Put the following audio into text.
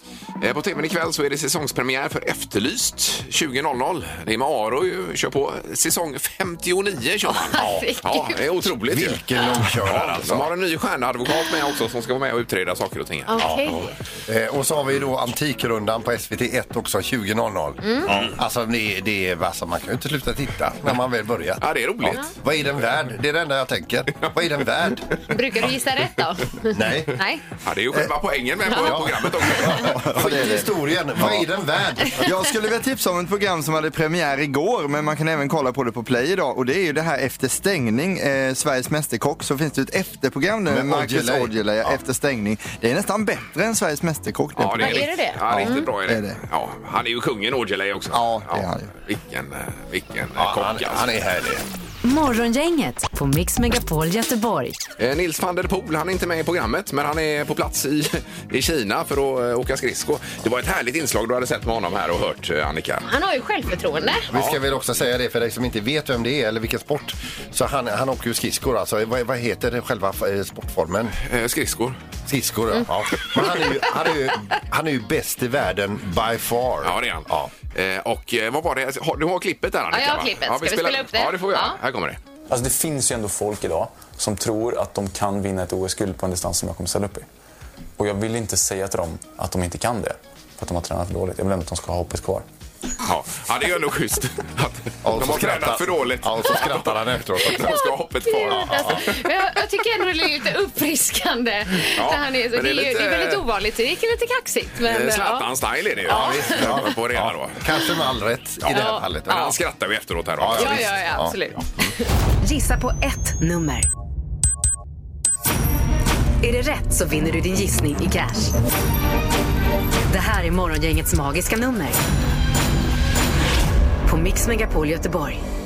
Eh, På tvn ikväll så är det säsongspremiär för Efterlyst 20.00. Det är med Aro ju, kör på säsong 59 kör man. herregud. Ja, det är otroligt ju. Vilken långkörare Alltså, alltså. de har en ny stjärnadvokat med också som ska vara med och utreda saker och ting. här. Okej. Eh, och så har vi då Antikrundan på SVT1 också 20.00. Mm. Alltså det, det är vassa, man kan ju inte sluta titta när man väl börjat. Ja, det är roligt. Vad är den värd? Det är det enda jag tänker. Vad är den värd? Brukar du gissa rätt då? Nej. Nej. Ja, det är ju själva poängen med programmet också. Skit i historien. Vad är den värd? Jag skulle vilja tipsa om ett program som hade premiär igår men man kan även kolla på det på play idag och det är ju det här Efter stängning, eh, Sveriges Mästerkock. Så finns det ett efterprogram nu Med med Marcus Aujalay. Aujalay, ja. Efter stängning. Det är nästan bättre än Sveriges Mästerkock. Ja, det är, Är det rikt- det? Ja, riktigt bra är det. det är det. Ja, han är ju kungen Aujalay också. Ja, det är han ju. Vilken, eh, vilken eh, Ja, kock han, alltså. han är härlig. Morgongänget på Mix Megapol Göteborg. Eh, Nils van der Poel, han är inte med i programmet men han är på plats i, i Kina för att eh, åka skridsko. Det var ett härligt inslag du hade sett med honom här och hört eh, Annika. Han har ju självförtroende. Vi ska väl också säga det för dig som inte vet vem det är eller vilken sport. Så han, han åker ju skridskor alltså. Vad, vad heter det själva eh, sportformen? Eh, Skridskor. Skridskor Mm. ja. ja. Men han är, ju, han, är ju, han är ju bäst i världen by far. Ja, det är han. Ja. Eh, Och eh, vad var det? Har- Du har klippet där Annika? jag har va? klippet. vi Ska vi spelar- spela upp det? Ja, det får vi göra. Ja. Här kommer det. Alltså det finns ju ändå folk idag som tror att de kan vinna ett OS-guld på en distans som jag kommer ställa upp i. Och jag vill inte säga till dem att de inte kan det, för att de har tränat för dåligt. Jag vill ändå att de ska ha hoppet kvar. Ja, ja det är ju ändå schysst att Ja, och de så har skrattar- tränat för dåligt. Ja, och så skrattar han efteråt. De ska ha hoppet kvar. Gud, alltså. Men jag, jag tycker ändå det är lite uppfriskande. Ja, när han är, så men det, är ju, det är väldigt ovanligt. Det gick lite kaxigt. Men, Eh, ja. Zlatan-style är det ju. Ja, visst. På det här då. Kanske med all rätt i det här fallet. Men han skrattar ju efteråt här. Ja, Ja, visst. ja, ja, Ja. absolut. Gissa på ett nummer. Är det rätt så vinner du din gissning i cash. Det här är Morgongängets magiska nummer. På Mix Megapol Göteborg.